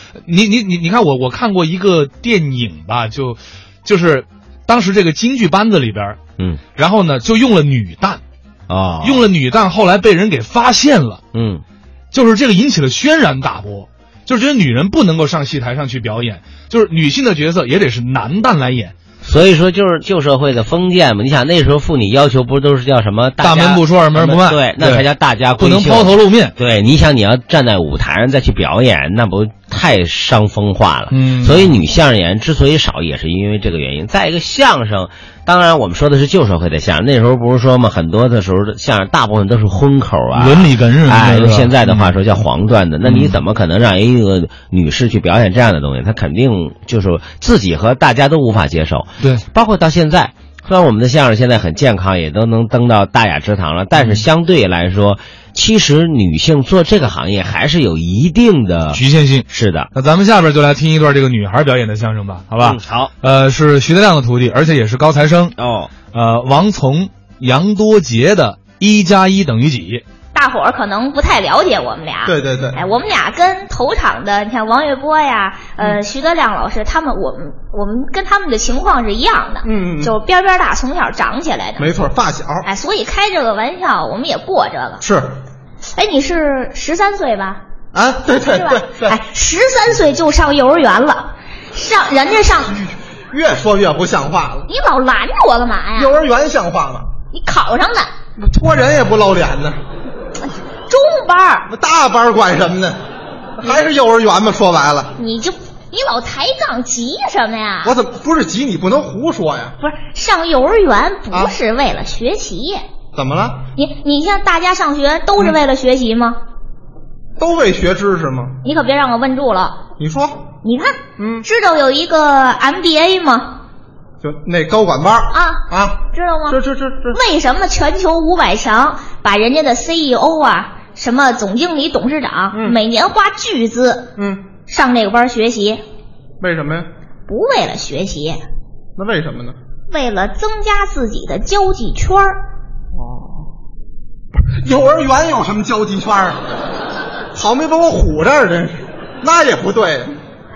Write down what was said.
你你你你看我我看过一个电影吧，就就是当时这个京剧班子里边儿，嗯然后呢就用了女旦，啊，用了女旦，后来被人给发现了，嗯就是这个引起了轩然大波，就是觉得女人不能够上戏台上去表演，就是女性的角色也得是男旦来演，所以说就是旧社会的封建嘛。你想那时候妇女要求不都是叫什么大家啊门不出二门不迈对，那对才叫大家不闺能秀抛头。露面。对，你想你要站在舞台上再去表演，那不太伤风化了。嗯所以女相声演员之所以少，也是因为这个原因。再一个，相声，当然我们说的是旧社会的相声，那时候不是说嘛，很多的时候的相声大部分都是荤口啊，伦理哏是吧哎，是用吧嗯现在的话说叫黄段子。那你怎么可能让一个女士去表演这样的东西？她肯定就是自己和大家都无法接受。对，啊包括到现在，虽然我们的相声现在很健康，也都能登到大雅之堂了，但是相对来说，其实女性做这个行业还是有一定的局限性。是的，那咱们下边就来听一段这个女孩表演的相声吧，好好吧？嗯好呃，是徐德亮的徒弟，而且也是高材生。哦，呃，王从、杨多杰的“一加一等于几大伙儿可能不太了解我们俩。”？对对哎，我们俩跟头场的，你看王月波呀，嗯呃，徐德亮老师，他们我们我们跟他们的情况是一样的，嗯嗯嗯就边边大，从小长起来的，没错，发小哎，所以开这个玩笑，我们也过这个。是哎，你是十三岁吧？啊，对 对 是吧对？对哎，，十三岁就上幼儿园了，上人家上，越说越不像话了。你老拦着我干嘛幼呀？儿园像话吗？你考上的托人也不露脸呢，中班儿，大班管什么呢？还是幼儿园吗？说白了，你就你老抬杠急什么呀？我怎么不是急？你不能胡说呀？不是上幼儿园不啊是为了学习，怎么了？你你像大家上学都是为了学习吗？都为学知识吗？你可别让我问住了。你说，你看，嗯知道有一个 MBA 吗？就那高管班啊啊，知道吗？这这这这为什么全球五百强把人家的 CEO 啊、什么总经理、董事长、嗯每年花巨资嗯，上这个班学习，为什么呀？不为了学习，那为什么呢？为了增加自己的交际圈儿。嗯幼儿园有什么交际圈啊？好没把我唬这儿，真是，那也不对呀。